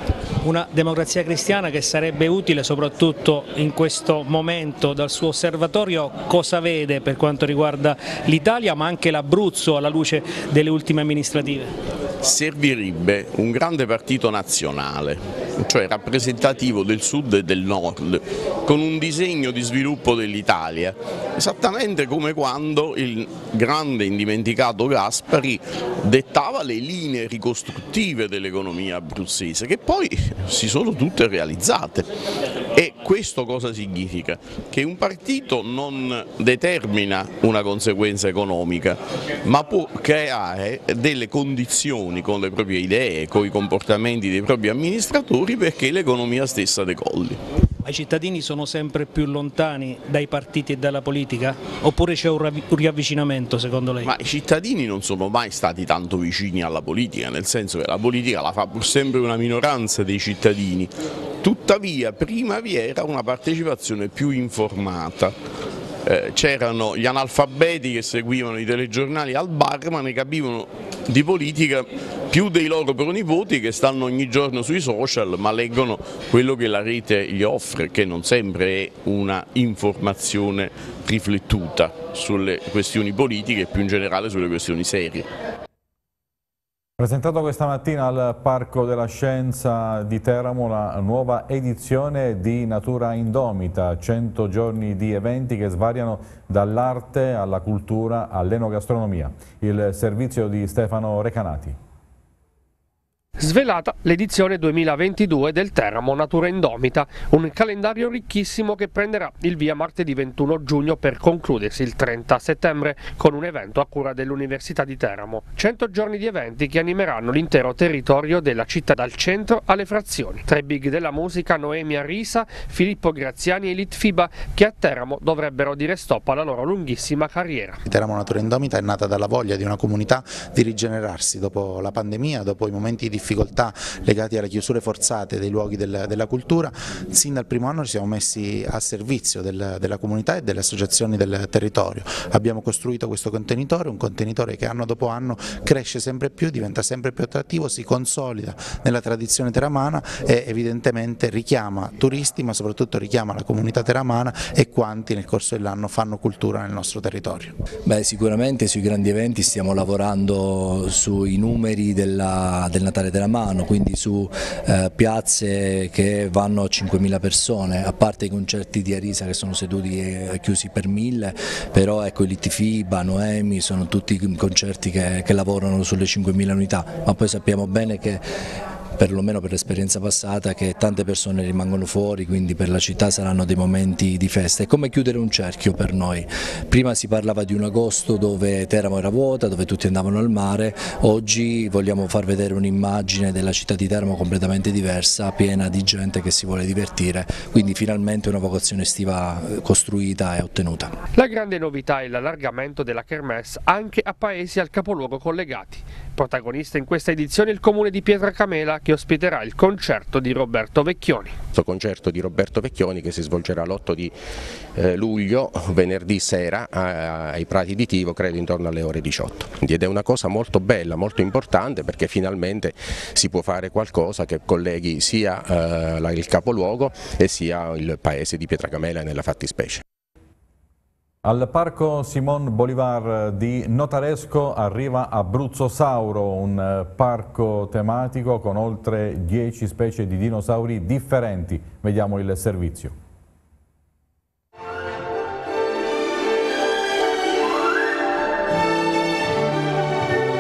Una democrazia cristiana che sarebbe utile soprattutto in questo momento dal suo osservatorio cosa vede per quanto riguarda l'Italia ma anche l'Abruzzo alla luce delle ultime amministrative? Servirebbe un grande partito nazionale cioè rappresentativo del sud e del nord, con un disegno di sviluppo dell'Italia, esattamente come quando il grande indimenticato Gaspari dettava le linee ricostruttive dell'economia abruzzese, che poi si sono tutte realizzate questo cosa significa? Che un partito non determina una conseguenza economica, ma può creare delle condizioni con le proprie idee, con i comportamenti dei propri amministratori perché l'economia stessa decolli. I cittadini sono sempre più lontani dai partiti e dalla politica? Oppure c'è un riavvicinamento secondo lei? Ma i cittadini non sono mai stati tanto vicini alla politica, nel senso che la politica la fa pur sempre una minoranza dei cittadini, tuttavia prima vi era una partecipazione più informata eh, c'erano gli analfabeti che seguivano i telegiornali al bar ma ne capivano di politica più dei loro pronipoti che stanno ogni giorno sui social ma leggono quello che la rete gli offre che non sempre è una informazione riflettuta sulle questioni politiche e più in generale sulle questioni serie. Presentato questa mattina al Parco della Scienza di Teramo la nuova edizione di Natura Indomita, 100 giorni di eventi che svariano dall'arte alla cultura all'enogastronomia. Il servizio di Stefano Recanati. Svelata l'edizione 2022 del Teramo Natura Indomita, un calendario ricchissimo che prenderà il via martedì 21 giugno per concludersi il 30 settembre con un evento a cura dell'Università di Teramo. 100 giorni di eventi che animeranno l'intero territorio della città dal centro alle frazioni. Tre big della musica Noemia Risa, Filippo Graziani e Litfiba che a Teramo dovrebbero dire stop alla loro lunghissima carriera. Teramo Natura Indomita è nata dalla voglia di una comunità di rigenerarsi dopo la pandemia, dopo i momenti difficili difficoltà legati alle chiusure forzate dei luoghi del, della cultura, sin dal primo anno ci siamo messi a servizio del, della comunità e delle associazioni del territorio. Abbiamo costruito questo contenitore, un contenitore che anno dopo anno cresce sempre più, diventa sempre più attrattivo, si consolida nella tradizione teramana e evidentemente richiama turisti ma soprattutto richiama la comunità teramana e quanti nel corso dell'anno fanno cultura nel nostro territorio. Beh, sicuramente sui grandi eventi stiamo lavorando sui numeri della, del Natale della mano, quindi su eh, piazze che vanno a 5.000 persone, a parte i concerti di Arisa che sono seduti e chiusi per 1.000, però ecco i Littifiba, Noemi sono tutti concerti che, che lavorano sulle 5.000 unità, ma poi sappiamo bene che perlomeno per l'esperienza passata che tante persone rimangono fuori quindi per la città saranno dei momenti di festa, è come chiudere un cerchio per noi, prima si parlava di un agosto dove Teramo era vuota, dove tutti andavano al mare, oggi vogliamo far vedere un'immagine della città di Teramo completamente diversa, piena di gente che si vuole divertire, quindi finalmente una vocazione estiva costruita e ottenuta. La grande novità è l'allargamento della Kermesse anche a paesi al capoluogo collegati. Protagonista in questa edizione il comune di Pietracamela che ospiterà il concerto di Roberto Vecchioni. Questo concerto di Roberto Vecchioni che si svolgerà l'8 di eh, luglio, venerdì sera, ai Prati di Tivo, credo intorno alle ore 18. Ed è una cosa molto bella, molto importante perché finalmente si può fare qualcosa che colleghi sia eh, il capoluogo e sia il paese di Pietracamela nella fattispecie. Al Parco Simon Bolivar di Notaresco arriva Abruzzo Sauro, un eh, parco tematico con oltre 10 specie di dinosauri differenti. Vediamo il servizio.